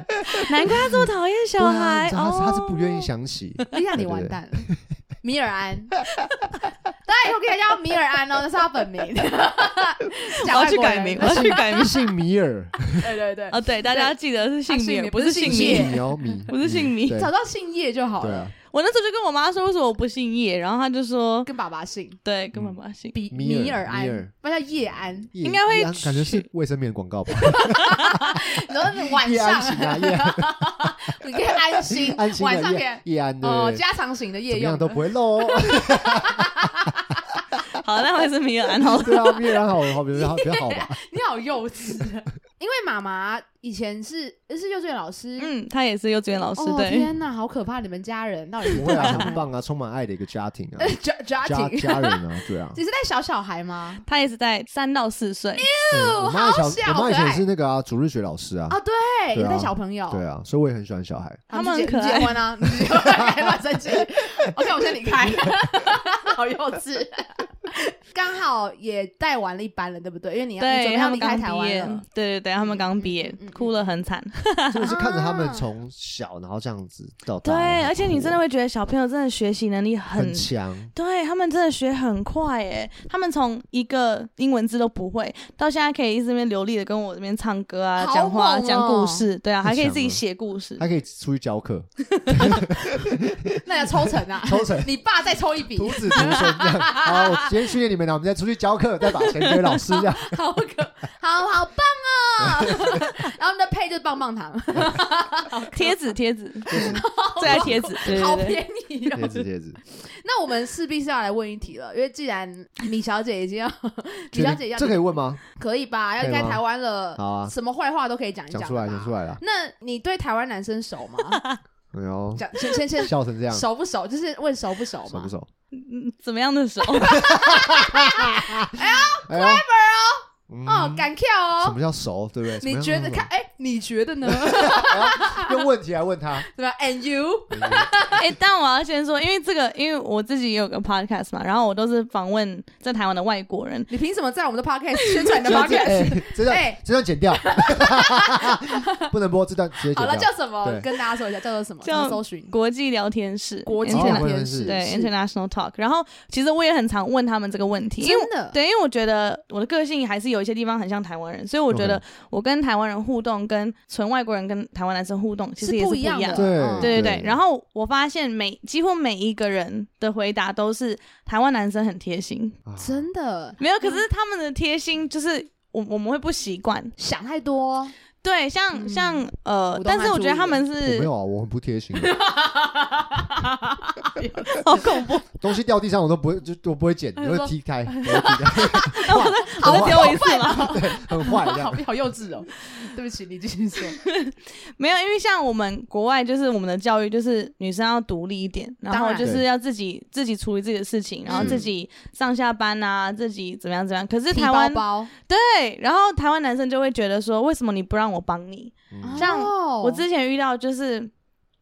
难怪他这么讨厌小 孩，对啊你知道他是他是哦不愿意想起。丽亚你完蛋了，米尔安， 大家以后可以叫米尔安哦，那是他本 名。我讲要外去国改人名，我要去改名。姓米尔，对对对， 哦，对，大家要记得是姓他姓名，名不是姓不是名姓。米哦米，不是姓米对找到姓叶就好对了，啊，我那时候就跟我妈说，为什么我不姓叶，然后她就说，跟爸爸姓。对，跟妈妈姓。比米尔米尔米尔安，不然叫叶安，应该会感觉是取卫生棉广告吧？然后晚叶上安行啊，叶安，你可以安心安心晚上的可以叶，叶安对哦对，对加长型的夜怎么用样都的不会漏哦。好，那我还是米尔安好 了。对啊，米尔安好好比较好比较好吧？你好幼稚，啊因为妈妈以前是呃是幼稚园老师，嗯，他也是幼稚园老师，哦对。天哪，好可怕！你们家人到底不会 啊，很棒啊，充满爱的一个家庭啊，家 家家庭家人啊，对 啊。你是带小小孩吗？他也是在三到四岁，嗯我妈以好前小我妈以可前爱是那个啊主日学老师啊，啊，对，对也啊带小朋友，对啊，所以我也很喜欢小孩。啊，他们你很结可你爱结婚啊， 你结婚乱生气。OK，我先离 开，好幼稚。刚好也带完了一班了，对不对？因为你要你准对备他要们离开刚台毕湾业了。，对对对，他们刚毕业嗯嗯嗯，哭了很惨。真的是看着 他们啊从小，然后这样子到大，对，很而且酷你真的会觉得小朋友真的学习能力很很，嗯强，对他们真的学很快诶，他们从一个英文字都不会，到现在可以一直在那边流利的跟我这边唱歌啊、好讲话、猛哦讲故事，对啊，太还可以强自己了写故事还。可以出去教课，那要抽成啊，抽成 你爸再抽一笔，徒子徒孙这样。好，我今天训练你们了，我们再出去教课，再把钱给老师这 样。 好可，好好棒哦。 然后我们的配就是棒棒糖，贴纸，贴纸，最爱贴纸，对好对对。便宜贴纸哦。贴纸，那我们势必是要来问一题了，因为既然米小姐已经要，米小姐要这可以问吗？可以吧？要可以离吗开台湾了，好啊什么坏话都可以讲一讲讲啊出来，的吧讲出来了。啊那你对台湾男生熟吗？ 哎呦，讲先先先笑成这样，熟哦不熟？就是问熟不熟熟嘛不？熟？嗯怎么样的 手？哎呦哦，嗯，敢跳什哦么？叫熟？对不对？你觉得看？哎，你觉得呢？ 用问题来问他，对吧？And you？哎、但我要先说，因为这个，因为我自己也有个 podcast 嘛，然后我都是访问在台湾的外国人。你凭什么在我们的 podcast 宣 传你的这段这 podcast？哎，这段哎这段 剪掉， 不能播这段直接好剪了，掉。叫什么对？跟大家说一下，叫做什么？叫怎么搜寻国际聊天室，国际哦聊会天员室，室对是 international talk。然后其实我也很常问他们这个问题，因为真的对，因为我觉得我的个性还是有一些地方很像台湾人，所以我觉得我跟台湾人互动，跟纯外国人跟台湾男生互动，其实也是不不一一样样的，的。对嗯对对对，然后我发现每几乎每一个人的回答都是台湾男生很贴心，啊真的没有，可嗯是他们的贴心就是我我们会不习惯，想太多，对，像、嗯像呃我，懂但他是我注觉得意他们我没是有啊，我很不贴心的。好恐怖！东西掉地上我都不会，就我不会捡，哎我说会踢 开，我会踢开，好，只有一哦次吗？对，很坏 这好样。好幼稚哦。对不起，你继续 说。没有，因为像我们国外就是我们的教育就是女生要独立一点，然当后然就是要自己自己处理自己的事情，然后自己上下班啊，自己怎么样怎么样。可是嗯提台湾包对，然后台湾男生就会觉得说，为什么你不让我帮你？嗯包，嗯像哦我之前遇到就是